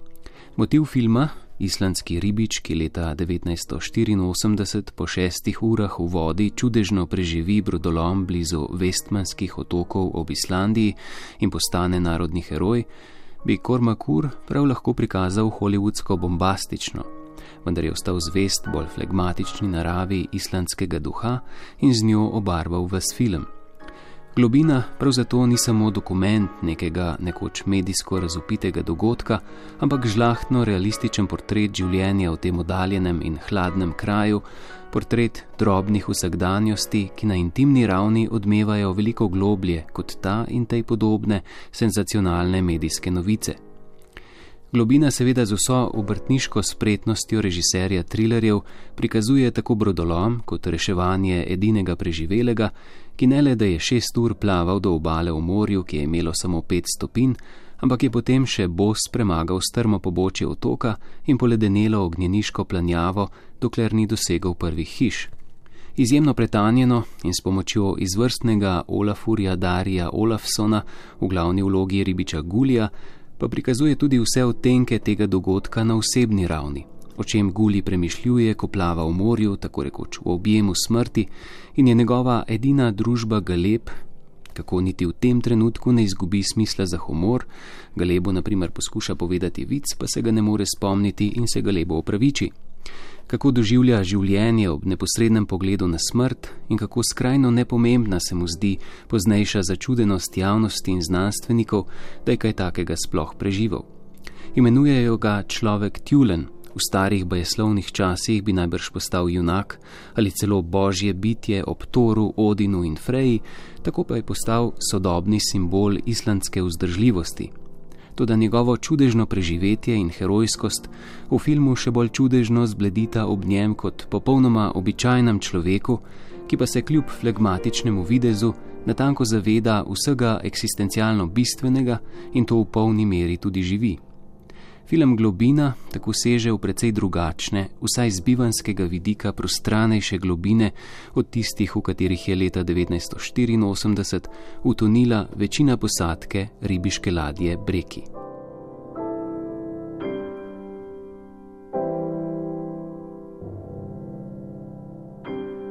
Motiv filma, islandski ribič, ki leta 1984 po šestih urah v vodi čudežno preživi brodolom blizu Vestmanskih otokov ob Islandiji in postane narodni heroj, bi Kormakur prav lahko prikazal hollywoodsko bombastično, vendar je ostal zvest bolj flegmatični naravi islandskega duha in z njo obarval ves film. Globina prav zato ni samo dokument nekega nekoč medijsko razupitega dogodka, ampak žlahtno realističen portret življenja v tem oddaljenem in hladnem kraju, portret drobnih vsakdanjosti, ki na intimni ravni odmevajo veliko globlje kot ta in tej podobne senzacionalne medijske novice. Globina seveda z vso obrtniško spretnostjo režiserja trilerjev prikazuje tako brodolom kot reševanje edinega preživelega, ki ne le da je šest ur plaval do obale v morju, ki je imelo samo pet stopinj, ampak je potem še bos premagal strmo pobočje otoka in poledenelo ognjeniško planjavo, dokler ni dosegel prvih hiš. Izjemno pretanjeno in s pomočjo izvrstnega Olafurja Darija Olafsona v glavni vlogi ribiča Gulija, pa prikazuje tudi vse odtenke tega dogodka na osebni ravni o čem Guli premišljuje, ko plava v morju, tako rekoč v objemu smrti, in je njegova edina družba Galeb, kako niti v tem trenutku ne izgubi smisla za humor. Galebu, na primer, poskuša povedati vic, pa se ga ne more spomniti in se Galebo opraviči. Kako doživlja življenje ob neposrednem pogledu na smrt in kako skrajno nepomembna se mu zdi poznejša začudenost javnosti in znanstvenikov, da je kaj takega sploh preživel. Imenujejo ga človek Tulen, V starih bajeslovnih časih bi najbrž postal junak ali celo božje bitje ob Toru, Odinu in Freji, tako pa je postal sodobni simbol islandske vzdržljivosti. Toda njegovo čudežno preživetje in herojskost v filmu še bolj čudežno zbledita ob njem kot popolnoma običajnem človeku, ki pa se kljub flegmatičnemu videzu natanko zaveda vsega eksistencialno bistvenega in to v polni meri tudi živi. Film Globina tako seže v precej drugačne, vsaj z bivanskega vidika prostranejše globine od tistih, v katerih je leta 1984 utonila večina posadke ribiške ladje Breki.